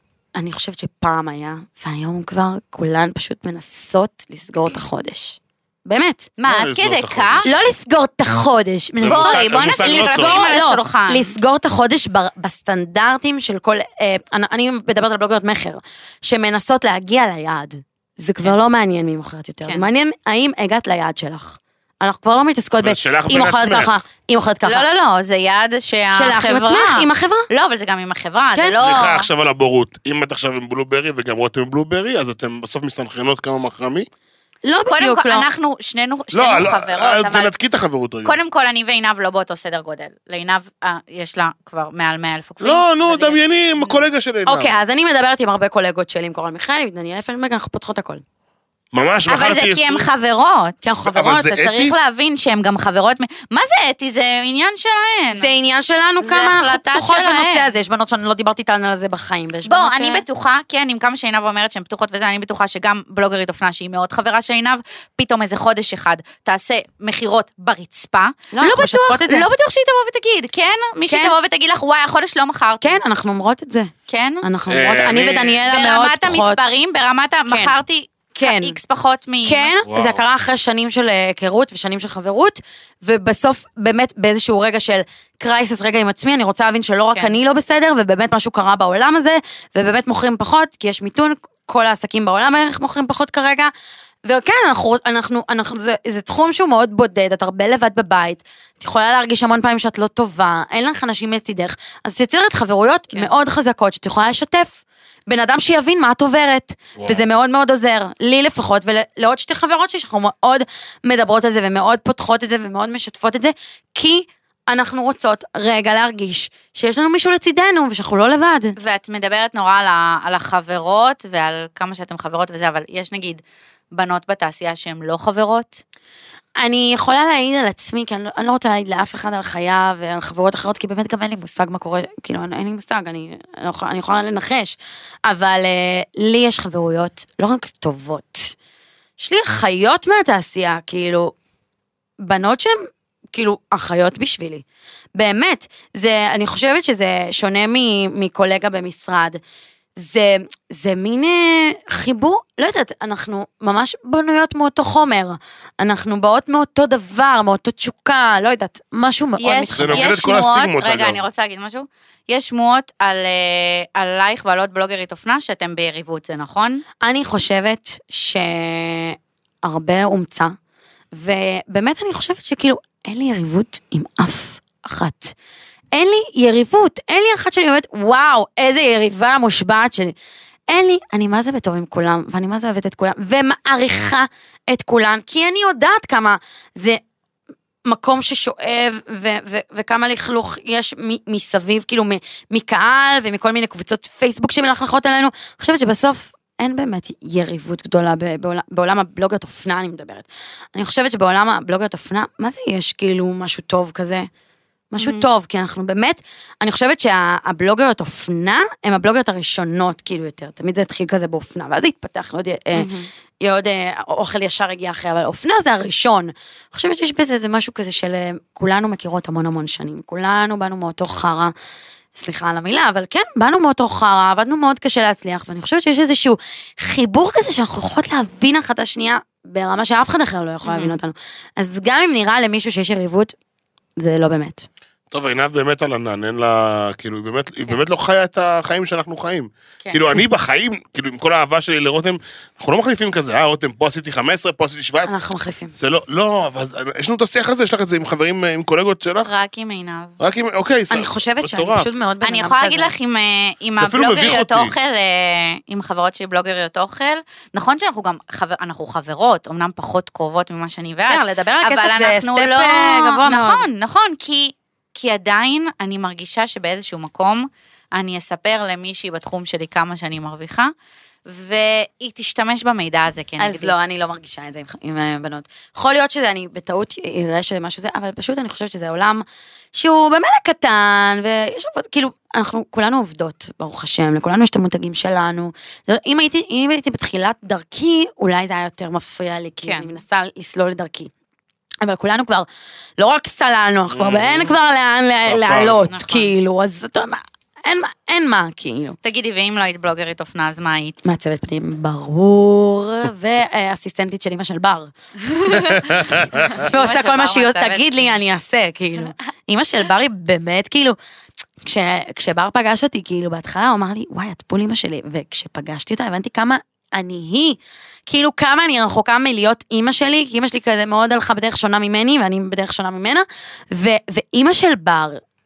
אני חושבת שפעם היה, והיום כבר כולן פשוט מנסות לסגור את החודש. באמת. מה, לא, עד לסגור כדי את החודש. כך? לא לסגור את החודש. מנסות- מושג- בואי, בואי המושג נשים לא פרטים טוב. על לא, השולחן. לסגור את החודש ב- בסטנדרטים של כל... אה, אני- אני מדברת על בלוגריות מכר, שמנסות להגיע ליעד. זה כבר לא מעניין מי מוכרת יותר, כן. זה מעניין האם הגעת ליעד שלך. אנחנו כבר לא מתעסקות אבל ב... שלך היא בין מוכרת עצמך. ככה, היא מוכרת ככה. לא, לא, לא, זה יעד שהחברה... שלך עם עצמך, עם החברה. לא, אבל זה גם עם החברה, זה כן. לא... סליחה עכשיו על הבורות. אם את עכשיו עם בלוברי וגם רותם עם בלוברי, אז אתם בסוף מסנכרנות כמה מחרמי? לא קודם בדיוק, כל, לא. אנחנו שנינו שנינו לא, לא, חברות, אה, אבל תנתקי את החברות רגע. קודם כל, אני ועינב לא באותו סדר גודל. לעינב, אה, יש לה כבר מעל 100 אלף עוקבים. לא, נו, ולי- דמייני עם הקולגה של עינב. אוקיי, אז אני מדברת עם הרבה קולגות שלי, עם קורל מיכאלי, עם דניאל פלנברג, אנחנו פותחות הכל. לא. ממש, אבל מחר זה תהיה כי הן סוג- חברות. כי אנחנו אבל חברות, זה אתה אתי? צריך... צריך להבין שהן גם חברות... מ- מה זה אתי? זה עניין שלהן. זה עניין שלנו, כן. זה כמה אנחנו החלטה פתוחות שלהם. בנושא הזה. יש בנות שאני לא דיברתי איתן על זה בחיים, ויש בנות בוא, אני בטוחה, כן, עם כמה שעינב אומרת שהן פתוחות וזה, אני בטוחה שגם בלוגרית אופנה שהיא מאוד חברה של עינב, פתאום איזה חודש אחד תעשה מכירות ברצפה. לא, אנחנו בטוח, משתפות את זה. לא בטוח שהיא תבוא ותגיד, כן? מישהי כן. תבוא ותגיד לך, וואי, החודש לא מכרתי. כן, אנחנו אומרות את זה. כן? אנחנו אה, אומרות, אני אני- ודניאלה מאוד ברמת פתוחות. המספרים, ברמת ה... מכרתי כן. איקס פחות מ... כן, וואו. זה קרה אחרי שנים של אה, היכרות ושנים של חברות, ובסוף באמת באיזשהו רגע של קרייסס רגע עם עצמי, אני רוצה להבין שלא רק כן. אני לא בסדר, ובאמת משהו קרה בעולם הזה, ובאמת מוכרים פחות, כי יש מיתון, כל העסקים בעולם בערך מוכרים פחות כרגע. וכן, אנחנו, אנחנו, אנחנו זה, זה תחום שהוא מאוד בודד, את הרבה לבד בבית, את יכולה להרגיש המון פעמים שאת לא טובה, אין לך אנשים לצידך, אז את יוצרת חברויות כן. מאוד חזקות שאת יכולה לשתף. בן אדם שיבין מה את עוברת, וואו. וזה מאוד מאוד עוזר, לי לפחות, ולעוד שתי חברות שלי, שאנחנו מאוד מדברות על זה, ומאוד פותחות את זה, ומאוד משתפות את זה, כי אנחנו רוצות רגע להרגיש שיש לנו מישהו לצידנו, ושאנחנו לא לבד. ואת מדברת נורא על, ה, על החברות ועל כמה שאתן חברות וזה, אבל יש נגיד בנות בתעשייה שהן לא חברות? אני יכולה להעיד על עצמי, כי אני לא, אני לא רוצה להעיד לאף אחד על חייו ועל חברות אחרות, כי באמת גם אין לי מושג מה קורה, כאילו, אין, אין לי מושג, אני, אני, לא יכולה, אני יכולה לנחש, אבל אה, לי יש חברויות לא רק טובות. יש לי אחיות מהתעשייה, כאילו, בנות שהן כאילו אחיות בשבילי. באמת, זה, אני חושבת שזה שונה מ, מקולגה במשרד. זה, זה מין אה, חיבור, לא יודעת, אנחנו ממש בנויות מאותו חומר. אנחנו באות מאותו דבר, מאותו תשוקה, לא יודעת, משהו מאוד יש, זה מתחבר. נוגד את יש כל הסטיגמות, שמועות, אגב. רגע, אני רוצה להגיד משהו. יש שמועות על, אה, עלייך ועל עוד בלוגרית אופנה שאתם ביריבות, זה נכון? אני חושבת שהרבה אומצה, ובאמת אני חושבת שכאילו, אין לי יריבות עם אף אחת. אין לי יריבות, אין לי אחת שאני אומרת, וואו, איזה יריבה מושבעת שלי. אין לי, אני מה זה בטוב עם כולם, ואני מה זה אוהבת את כולם, ומעריכה את כולן, כי אני יודעת כמה זה מקום ששואב, ו- ו- וכמה לכלוך יש מ- מסביב, כאילו מ- מקהל ומכל מיני קבוצות פייסבוק שמלכלכות עלינו. אני חושבת שבסוף אין באמת יריבות גדולה ב- בעולם, בעולם הבלוגיות אופנה, אני מדברת. אני חושבת שבעולם הבלוגיות אופנה, מה זה יש כאילו משהו טוב כזה? משהו Mhm. טוב, כי אנחנו באמת, אני חושבת שהבלוגריות אופנה, הן הבלוגריות הראשונות כאילו יותר, תמיד זה התחיל כזה באופנה, ואז זה התפתח לעוד אה, יהיה עוד אה, אוכל ישר הגיע אחרי, אבל אופנה זה הראשון. אני חושבת שיש בזה איזה משהו כזה של אה, כולנו מכירות המון המון שנים, כולנו באנו מאותו חרא, סליחה על המילה, אבל כן, באנו מאותו חרא, עבדנו מאוד קשה להצליח, ואני חושבת שיש איזשהו חיבור כזה שאנחנו יכולות להבין אחת את השנייה ברמה שאף אחד אחר לא יכול להבין Mhm. אותנו. אז גם אם נראה למישהו שיש יריבות, זה לא באמת. טוב, עינב באמת על ענן, אין לה, כאילו, היא באמת, היא באמת לא חיה את החיים שאנחנו חיים. כן. כאילו, אני בחיים, כאילו, עם כל האהבה שלי לרותם, אנחנו לא מחליפים כזה, אה, רותם, פה עשיתי 15, פה עשיתי 17. אה. אנחנו מחליפים. זה לא, לא, אבל אז- יש לנו את השיח הזה, יש לך את זה עם חברים, אה, עם קולגות שלך? רק עם עינב. רק עם, אוקיי, זה אני חושבת שאני מטורף. פשוט מאוד בן אדם כזה. אני יכולה להגיד לך עם, אה, עם זה אפילו מביך הבלוגריות אותי. אוכל, אה, עם חברות שלי בלוגריות אוכל, נכון שאנחנו גם, חבר- אנחנו חברות, אמנם פחות קרובות ממה שאני ואת, בסדר, לדבר על כסף אבל זה אנחנו סטפ לא... אה, גבוה מאוד. נכון, נכון, כי, כי עדיין אני מרגישה שבאיזשהו מקום אני אספר למישהי בתחום שלי כמה שאני מרוויחה, והיא תשתמש במידע הזה כן, כנגדי. אז לא, אני לא מרגישה את זה עם, ח- עם אה, בנות. יכול להיות שזה, אני בטעות אראה שמשהו זה, אבל פשוט אני חושבת שזה עולם שהוא במילא קטן, ויש עבוד, כאילו, אנחנו כולנו עובדות, ברוך השם, לכולנו יש את המותגים שלנו. זה, אם, הייתי, אם הייתי בתחילת דרכי, אולי זה היה יותר מפריע לי, כי כן. אני מנסה לסלול לדרכי. אבל כולנו כבר, לא רק סללנו, אנחנו כבר, אין כבר לאן לה- נכון. לעלות, נכון. כאילו, אז אתה מה, אין מה, אין מה, כאילו. תגידי, ואם לא היית בלוגרית אופנה, אז מה היית? מעצבת פנים, ברור, ואסיסטנטית של אמא של בר. ועושה של כל בר מה שהיא עושה, מעצבת תגיד לי, פנים. אני אעשה, כאילו. אמא של בר היא באמת, כאילו, כש, כשבר פגש אותי, כאילו, בהתחלה הוא אמר לי, וואי, את בול אמא שלי, וכשפגשתי אותה הבנתי כמה אני היא, כאילו, כמה אני רחוקה מלהיות אימא שלי, כי אימא שלי כזה מאוד הלכה בדרך שונה ממני, ואני בדרך שונה ממנה, ו, ואימא של בר,